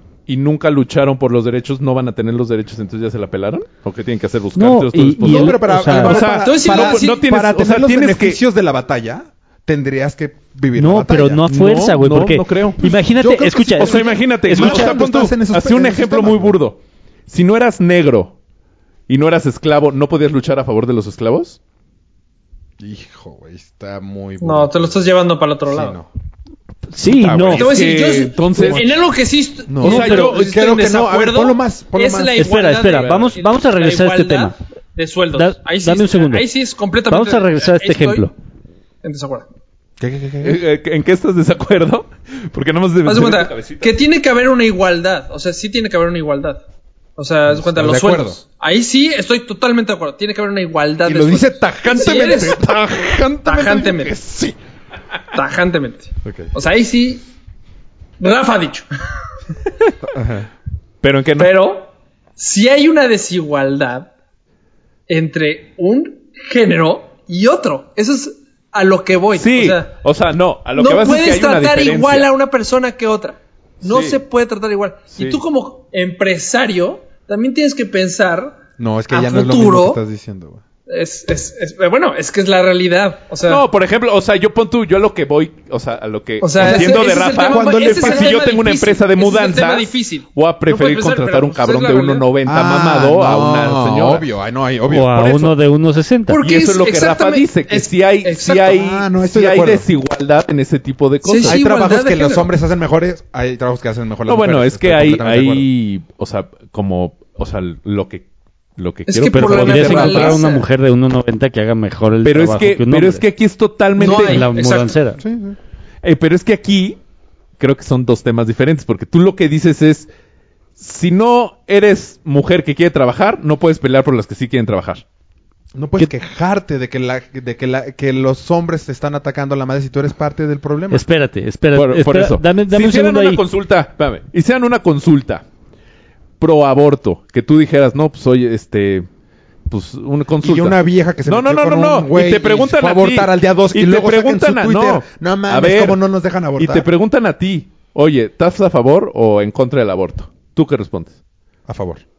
y nunca lucharon por los derechos, no van a tener los derechos, entonces ya se la pelaron. ¿O qué tienen que hacer? ¿Buscarte No, otro y- esposo? y No, el- pero para, o sea- para- O sea, para- entonces, si para- no- si- no tienes- para o sea, tener los tienes que- beneficios de la batalla, tendrías que vivir la No, batalla. pero no a fuerza, No, güey. no, porque no creo. Imagínate, Yo creo que escucha. sí, O sea, imagínate, Escucha, o sea, no pon tú, estás en esos- así un en esos ejemplo temas, muy güey. burdo. Si no eras negro y no eras esclavo, ¿no podías luchar a favor de los esclavos? Hijo, güey, está muy No, te lo estás llevando para el otro Sí, lado. no. Sí, Ah, no. güey. Te voy a decir, Es que, yo- entonces- en algo que sí. est- No, o sea, pero yo estoy creo en que no. A ver, desacuerdo, ponlo más, ponlo es más. la Espera, igualdad espera, de- vamos- el- vamos a la regresar a este igualdad tema. De sueldos. Da- ahí sí dame un está- segundo. Ahí sí es completamente. Vamos a regresar a este estoy ejemplo. En desacuerdo. ¿Qué, qué, qué, qué? Eh, eh, ¿En qué estás desacuerdo? Porque nada más debes Haz de tener tu cuenta cabecita. que tiene que haber una igualdad. O sea, sí tiene que haber una igualdad. O sea, haz de cuenta, Estamos los de acuerdo. sueldos. Ahí sí estoy totalmente de acuerdo. Tiene que haber una igualdad Y de lo dice sueldos. tajantemente. Si eres- Ah, tajantemente. digo que Tajantemente. Sí. Tajantemente. Ok. O sea, ahí sí. Rafa ha dicho. Ajá. Pero en qué no. Pero si hay una desigualdad entre un género y otro. Eso es a lo que voy. sí, O sea, no. A lo no que vas es que puedes hay una tratar diferencia. igual a una persona que otra. No Sí. se puede tratar igual. Sí. Y tú como empresario también tienes que pensar No, es que a ya no es lo futuro. mismo que estás diciendo, güey. Es, es, es- eh, bueno, es que es la realidad. O sea, No, por ejemplo, o sea, yo pon tú, yo a lo que voy, o sea, a lo que O sea, entiendo ese- de ese es el Rafa, tema- cuando le ese es el pasa, si yo tema tengo una difícil, empresa de ese es el tema mudanza, difícil. voy a No puede preferir pensar, contratar pero, un pues, es cabrón la de realidad. 1.90 Ah, mamado a no, una señora. Obvio, ay, no hay, obvio. O a por eso. uno de 1.60. Porque Y eso es es lo que Rafa exactamente- dice, que es- si hay, si exacto. hay, Ah, no, estoy sí de hay acuerdo. desigualdad en ese tipo de cosas. Sí, hay sí, trabajos igualdad de que los género. hombres hacen mejores, hay trabajos que hacen mejor las no, bueno, mujeres, es que estoy hay, completamente de acuerdo. hay, o sea, como, o sea, lo que, lo que Es quiero que pero por la podría Podrías ser Rafa. naturaleza- encontrar una mujer de 1.90 que haga mejor el Pero es trabajo que, un pero es que hombre. aquí es totalmente, No hay. la Exacto. mudancera. Eh, pero es que aquí creo que son dos temas diferentes, porque tú lo que dices es, si no eres mujer que quiere trabajar, no puedes pelear por las que sí quieren trabajar. No puedes quejarte de que la, de que la, que los hombres te están atacando a la madre si tú eres parte del problema. Espérate, espérate. Por, por espera, eso, Dame, dame si un hicieran segundo una ahí. consulta, espérame, hicieran una consulta pro aborto, que tú dijeras, no, pues oye, este, pues una consulta. Y una vieja que se no, no, metió no, con no, no, un güey y te preguntan fue a a ti. abortar al día 2 y, te luego preguntan saquen a- su Twitter. no, No, mames, a ver, ¿cómo no nos dejan abortar? Y te preguntan a ti, oye, ¿estás a favor o en contra del aborto? ¿Tú qué respondes? a favor.